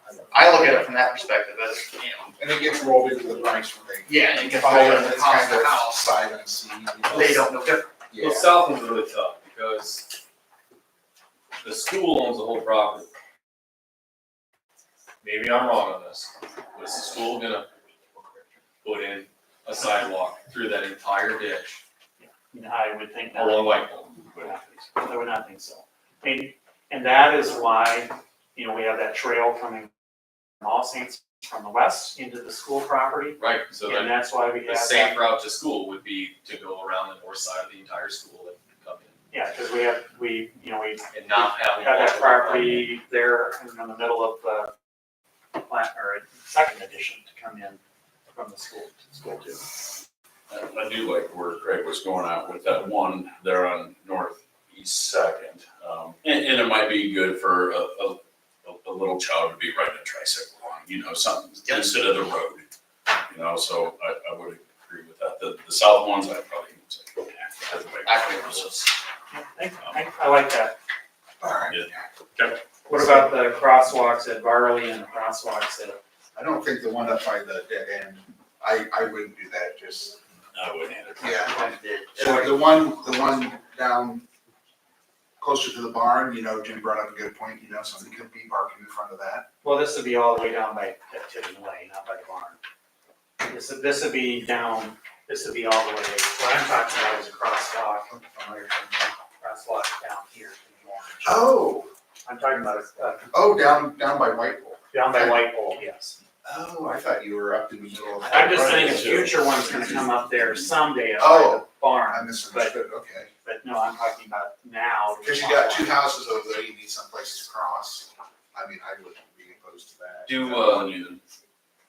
I look at it from that perspective as, you know, And it gets rolled into the price when they. yeah, and it gets rolled into the cost of the house, Side unseen. they don't know different. Yeah. Well, south one's really tough because the school owns the whole property. Maybe I'm wrong on this. Was the school gonna put in a sidewalk through that entire ditch You know, I would think not, along Whitehall? would not think so, I would not think so. And, and that is why, you know, we have that trail coming from All Saints from the west into the school property. Right, so And then that's why we the have safe that, route to school would be to go around the north side of the entire school and come in yeah, because we have, we, you know, we and not have. got that property there in the middle of the plant, or second edition to come in from the school, school too. I I do like where Craig was going at with that one there on northeast second. Um, and, and it might be good for a, a, a- a little child to be riding a tricycle on, you know, something Yep. instead of the road. You know, so I, I would agree with that. The, the south ones, I probably. would say, yeah, that's the way I think it goes. Um, Yeah, I, I, I like that. Alright, What about the crosswalks at Barley and the crosswalks at, I don't think the one up by the dead end, I, I wouldn't do that, just, I wouldn't either. yeah. So Sure. the one, the one down closer to the barn, you know, Jim brought up a good point, you know, somebody could be parking in front of that. well, this would be all the way down by, at Tiffin Way, not by the barn. This, would- this would be down, this would be all the way, what I'm talking about is a crosswalk, crosswalk down here in the orange. Oh, I'm talking about, uh, oh, down, down by White Bull. down by White Pole, yes. Oh, I thought you were up in the middle of. I'm just saying a Right. future one's gonna come up there someday at the Oh. I barn, misunderstood, okay. but no, I'm talking about now. Because you got two houses over there, you need some place to cross. I mean, I wouldn't be opposed to that. Do, I uh, wouldn't either.